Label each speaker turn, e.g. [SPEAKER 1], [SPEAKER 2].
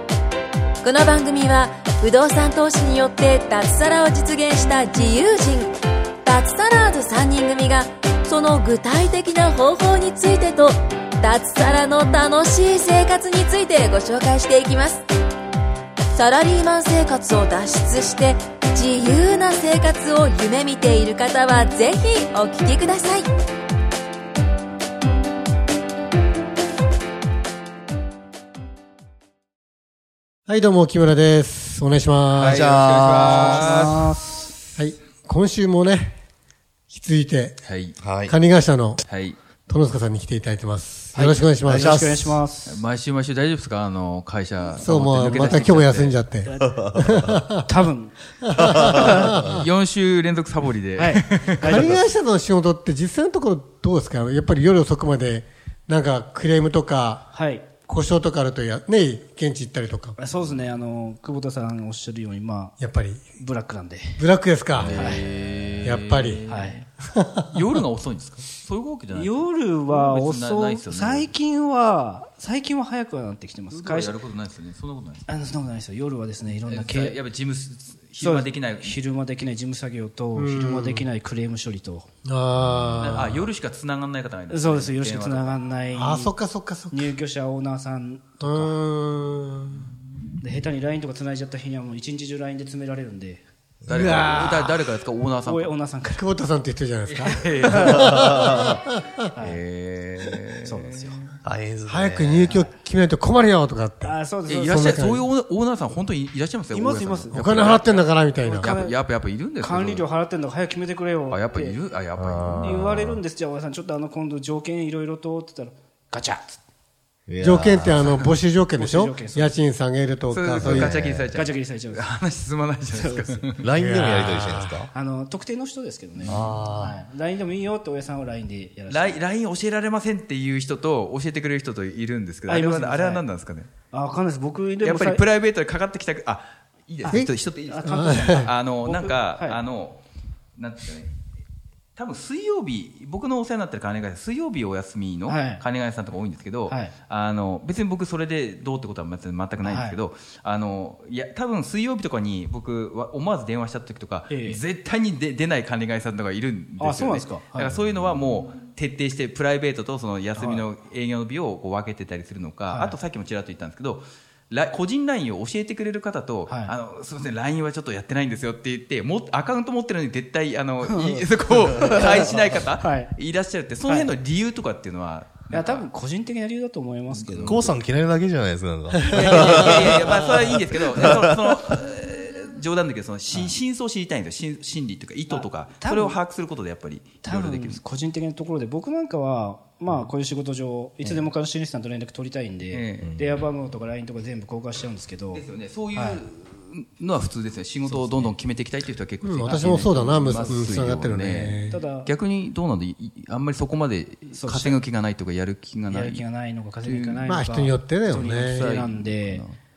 [SPEAKER 1] この番組は不動産投資によって脱サラを実現した自由人脱サラーズ3人組がその具体的な方法についてと脱サラの楽しい生活についてご紹介していきますサラリーマン生活を脱出して自由な生活を夢見ている方はぜひお聞きください
[SPEAKER 2] はい、どうも、木村です。お願いしま
[SPEAKER 3] はい、
[SPEAKER 2] す。
[SPEAKER 3] よろしくお願いし
[SPEAKER 2] は
[SPEAKER 3] ま
[SPEAKER 2] い、今週もね、引き続いて、
[SPEAKER 4] はい。
[SPEAKER 3] はい。
[SPEAKER 2] 管理会社の
[SPEAKER 4] はい。
[SPEAKER 2] 殿塚さんに来ていただいてます。よろしくお願いします。
[SPEAKER 5] よろしくお願いします。
[SPEAKER 4] 毎週毎週大丈夫ですかあの、会社。
[SPEAKER 2] そう、もう、また今日も休んじゃって。
[SPEAKER 5] 多分。
[SPEAKER 4] ゃ4週連続サボりで。
[SPEAKER 5] はい。大丈
[SPEAKER 2] 管
[SPEAKER 5] 夫
[SPEAKER 2] 理
[SPEAKER 5] です
[SPEAKER 2] 会社の仕事って実際のところどうですかやっぱり夜遅くまで、なんかクレームとか、
[SPEAKER 5] はい。
[SPEAKER 2] 故障とかあるとや、ね、現地行ったりとか。
[SPEAKER 5] そうですね。あの、久保田さんおっしゃるように、まあ、
[SPEAKER 2] やっぱり、
[SPEAKER 5] ブラックなんで。
[SPEAKER 2] ブラックですか、
[SPEAKER 4] え
[SPEAKER 2] やっぱり。
[SPEAKER 5] はい。
[SPEAKER 4] ー夜が遅いんですかそういうわけじゃない
[SPEAKER 5] 夜は
[SPEAKER 4] 別にな
[SPEAKER 5] 遅
[SPEAKER 4] ない
[SPEAKER 5] い。
[SPEAKER 4] ですよね
[SPEAKER 5] 最近は、最近は早くはなってきてます。
[SPEAKER 4] 夜は
[SPEAKER 5] 会
[SPEAKER 4] や
[SPEAKER 5] 社
[SPEAKER 4] る、ことないですよね。そんなことないです。
[SPEAKER 5] あの、そんなことないですよ。夜はですね、いろんな
[SPEAKER 4] えやっぱり事務、昼間できない。
[SPEAKER 5] 昼間できない事務作業と、昼間できないクレーム処理と。
[SPEAKER 2] あ
[SPEAKER 4] あ、夜しか繋がんない方がいる。
[SPEAKER 5] そうです。よろしく繋がんない。
[SPEAKER 2] あ。あ、そっかそっかそっか。
[SPEAKER 5] 入居者、オーナーさん。
[SPEAKER 2] うーん。
[SPEAKER 5] で下手に LINE とか繋いじゃった日にはもう一日中 LINE で詰められるんで、
[SPEAKER 4] 誰か、だ誰からですかオーナーさん
[SPEAKER 5] おい
[SPEAKER 4] か
[SPEAKER 5] オーナーさんから。
[SPEAKER 2] 久保田さんって人じゃないですか。
[SPEAKER 4] え
[SPEAKER 5] そうなんですよ。
[SPEAKER 3] あ、ええぞ。
[SPEAKER 2] 早く入居決めないと困るよとかって。
[SPEAKER 5] あー、そうです。
[SPEAKER 4] ー
[SPEAKER 5] そう
[SPEAKER 4] い
[SPEAKER 5] です
[SPEAKER 4] らっしゃ
[SPEAKER 2] そんな感じ
[SPEAKER 4] る、そういうオーナーオーナーさん本当にいらっしゃいますよ。
[SPEAKER 5] います
[SPEAKER 4] 大家さん
[SPEAKER 5] い
[SPEAKER 2] お金払ってんだからみたいな。
[SPEAKER 4] やっぱ、やっぱ、やっぱいるんですよ
[SPEAKER 5] 管理料払ってんだから早く決めてくれよ
[SPEAKER 4] あ、やっぱいるあ、やっぱ
[SPEAKER 5] 言われるんですじゃあおやさんちょっとあの今度条件いろいろとって言ったらガチャッつって
[SPEAKER 2] 条件ってあの、募集条件でし
[SPEAKER 5] 募
[SPEAKER 2] ょ
[SPEAKER 5] 集条件そう
[SPEAKER 2] 家賃下げると
[SPEAKER 4] いる。
[SPEAKER 2] か、
[SPEAKER 4] そ
[SPEAKER 2] そう
[SPEAKER 4] う
[SPEAKER 2] い
[SPEAKER 4] ガ
[SPEAKER 2] う。
[SPEAKER 4] チャ切りされちゃ
[SPEAKER 5] ガチャ
[SPEAKER 4] う。
[SPEAKER 5] 切りされちゃう んです
[SPEAKER 4] 話進まないじゃないですか。
[SPEAKER 3] LINE でもやりとりしてるんですか
[SPEAKER 5] あの特定の人ですけどね、はい、LINE でもいいよっておやさんは LINE でやらせて
[SPEAKER 4] ライン LINE 教えられませんっていう人と教えてくれる人といるんですけど、
[SPEAKER 5] あ
[SPEAKER 4] あれ
[SPEAKER 5] います
[SPEAKER 4] は
[SPEAKER 5] ね
[SPEAKER 4] あれは何なんですかね、
[SPEAKER 5] あ分かんないです僕で
[SPEAKER 4] や
[SPEAKER 5] も
[SPEAKER 4] っ
[SPEAKER 5] さ
[SPEAKER 4] ぱりプライベートでかかってきたく、あいいですね、人人っていいです
[SPEAKER 5] あ
[SPEAKER 4] か、
[SPEAKER 5] 簡単です ね
[SPEAKER 4] あの
[SPEAKER 5] 僕
[SPEAKER 4] なんか、
[SPEAKER 5] はい
[SPEAKER 4] あの、なんですかね、多分水曜日、僕のお世話になってる管理会社、水曜日お休みの
[SPEAKER 5] はい
[SPEAKER 4] 管理会社さんとか多いんですけど、
[SPEAKER 5] はい
[SPEAKER 4] あの別に僕、それでどうってことは全くないんですけど、あのいや多分水曜日とかに僕、わ思わず電話した時とか、
[SPEAKER 5] ええ
[SPEAKER 4] 絶対に出出ない管理会社さんとかいるんですよ、ね、
[SPEAKER 5] あそうなんですかはい
[SPEAKER 4] だからそういうのはもう徹底してプライベートとその休みの営業の日をこう分けてたりするのか、あとさっきもちらっと言ったんですけど、ラ個人 LINE を教えてくれる方と、
[SPEAKER 5] はい
[SPEAKER 4] あのすみません、LINE はちょっとやってないんですよって言って、もアカウント持ってるのに絶対あのい そこを返しない方、、
[SPEAKER 5] はい
[SPEAKER 4] らっしゃるって、その辺の理由とかっていうのは、
[SPEAKER 5] いや多分個人的な理由だと思いますけど
[SPEAKER 3] コウさん嫌いなだけじゃないですか、なんか。
[SPEAKER 4] いやいやいやいや、まあ、それはいいんですけど、その そのえー冗談だけどその、し真相を知りたいんですよ、し心理とか意図とか、
[SPEAKER 5] 多分
[SPEAKER 4] それを把握することでやっぱり、いろ
[SPEAKER 5] 多
[SPEAKER 4] いろでき
[SPEAKER 5] 分
[SPEAKER 4] る。
[SPEAKER 5] 個人的なところで僕なんかはまあこういう仕事上いつでも管理主さんと連絡取りたいんで
[SPEAKER 4] え、
[SPEAKER 5] 電話番号とか LINE とか全部交換しちゃうんですけど
[SPEAKER 4] ですよね、そういうのは普通ですね、仕事をどんどん決めていきたいという人は結構、
[SPEAKER 2] うん私もそうだな
[SPEAKER 4] 結構
[SPEAKER 2] むす
[SPEAKER 4] いますよ
[SPEAKER 2] つながってるね
[SPEAKER 5] ただ
[SPEAKER 4] 逆にどうなんで、いあんまりそこまで稼ぐ気がないとか、やる気が
[SPEAKER 5] や
[SPEAKER 4] な
[SPEAKER 5] る
[SPEAKER 4] い
[SPEAKER 5] 気、がないのか稼ぎがないのか
[SPEAKER 2] まあ人によってだよ
[SPEAKER 5] 人によって
[SPEAKER 2] ね。
[SPEAKER 5] なんで